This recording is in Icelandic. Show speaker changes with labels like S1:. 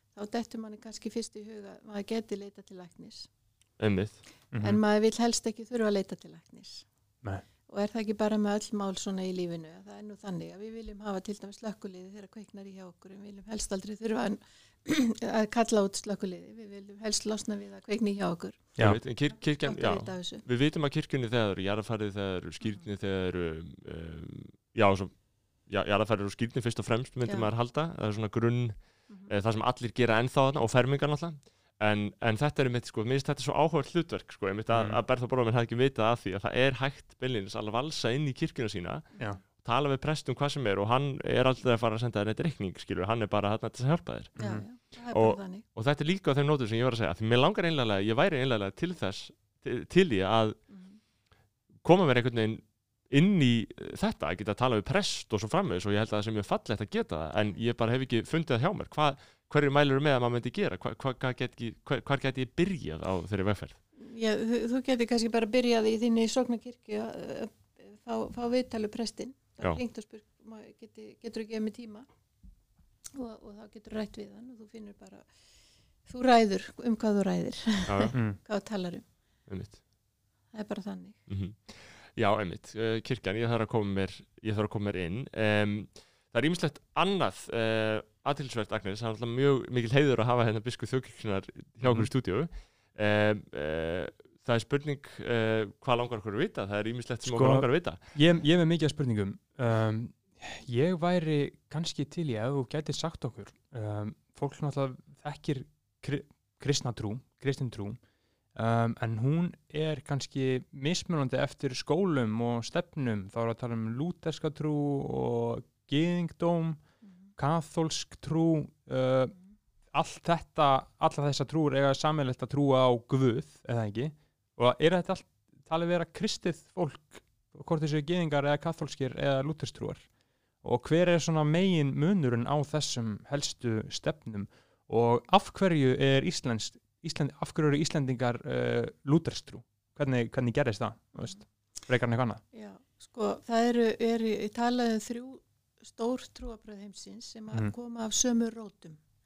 S1: þá dettur manni kannski fyrst í huga að maður geti leita til læknis,
S2: einmitt.
S3: Mhm.
S1: en maður vil helst ekki þurfa að leita til læknis.
S3: Nei.
S1: Og er það ekki bara með öll mál svona í lífinu, að það er nú þannig að við viljum hafa til dæmis slökkuliði þegar kveiknar í hjá okkur, en við viljum helst aldrei þurfa að, að kalla út slökkuliði, við viljum helst losna við að kveikni hjá okkur.
S3: Já.
S2: Kirkjan, já,
S1: af þessu.
S2: við vitum að kirkjunni þegar það eru jarðafærið, þegar það eru skýrni, þegar það eru um, já, svo, já, jarðafærið og skýrni fyrst og fremst myndi maður halda, það er svona grunn
S1: Mhm.
S2: e, það sem allir gera ennþá þarna og fermingar náttúrulega en, en þetta er mitt, sko, mér finnst þetta svo áhugað hlutverk, sko, einmitt að,
S3: Mhm.
S2: að Bertha Bróðum hefði ekki vitað af því að það er hægt beinlínis að valsa inn í kirkjuna sína
S3: Já.
S2: tala við prestum hvað sem er og hann er aldrei að fara að senda þér neitt reikning, skilur, hann er bara til að hjálpa þér
S1: Já,
S3: Mhm.
S1: já, er
S2: Og- og þetta er líka á þeim nótum sem ég var að segja því mér langar einlega, ég væri einlega til þess til, til ég að
S1: Mhm.
S2: koma mér einhvern veginn inn í eh, þetta, að geta að tala við prest og svo framvegis og ég held að það sem ég fallegt að geta það en ég bara hef ekki fundið það hjá mér Hva, hverju mælur með að maður myndi gera hva, hva, hva get hvar get ég byrjað á þeirri vegferð
S1: Já, þú, þú getur kannski bara byrjað í þinni sóknarkirkju að að fá, fá viðtalu prestin.
S2: Já.
S1: Það hringt og spurt, geti, getur þú gefið mig tíma og, og þá getur rætt við hann og þú finnur bara, þú ræður um hvað þú ræðir,
S2: já,
S1: hvað talar um. Það er bara þannig.
S2: mm já, einmitt, uh, kirkjan, ég þarf að koma mér ég þarf að koma mér inn. Um, það er ýmislegt annað uh, aðtilsvert Agnes, það er alltaf mjög mikil heiður að hafa hérna biskuð þjókirkjunar hjá okkur í stúdíu. Um, uh, það er spurning uh, hvað langar okkur að vita, það er ýmislegt sem
S3: Sko-
S2: okkur langar að vita.
S3: Ég, ég er með mikið af spurningum. Um, Ég væri kannski til í að þú gæti sagt okkur. Fólk náttúrulega þekkir kri, kristna trú, kristin trú um, en hún er kannski mismunandi eftir skólum og stefnum, þá er að tala um lúterska trú og gyðingdóm kathólsk trú uh, allt þetta alla þessa trúur eiga sammeilegt að trúa á Guð eða ekki? Og er þetta allt talið vera kristið fólk hvort þessu geðingar eða kathólskir eða lúterstrúar? Og hver er svona megin munurinn á þessum helstu stefnum? Og af hverju er Íslands, Ísland, af hverju eru Íslendingar uh, lúterstrú hvernig, hvernig gerist það, veist frekar en eitthvað annað
S1: Já, sko, það eru, eru talaðu um þrjú stór trúabröð heimsins sem
S3: Mhm.
S1: koma af sömu rótum.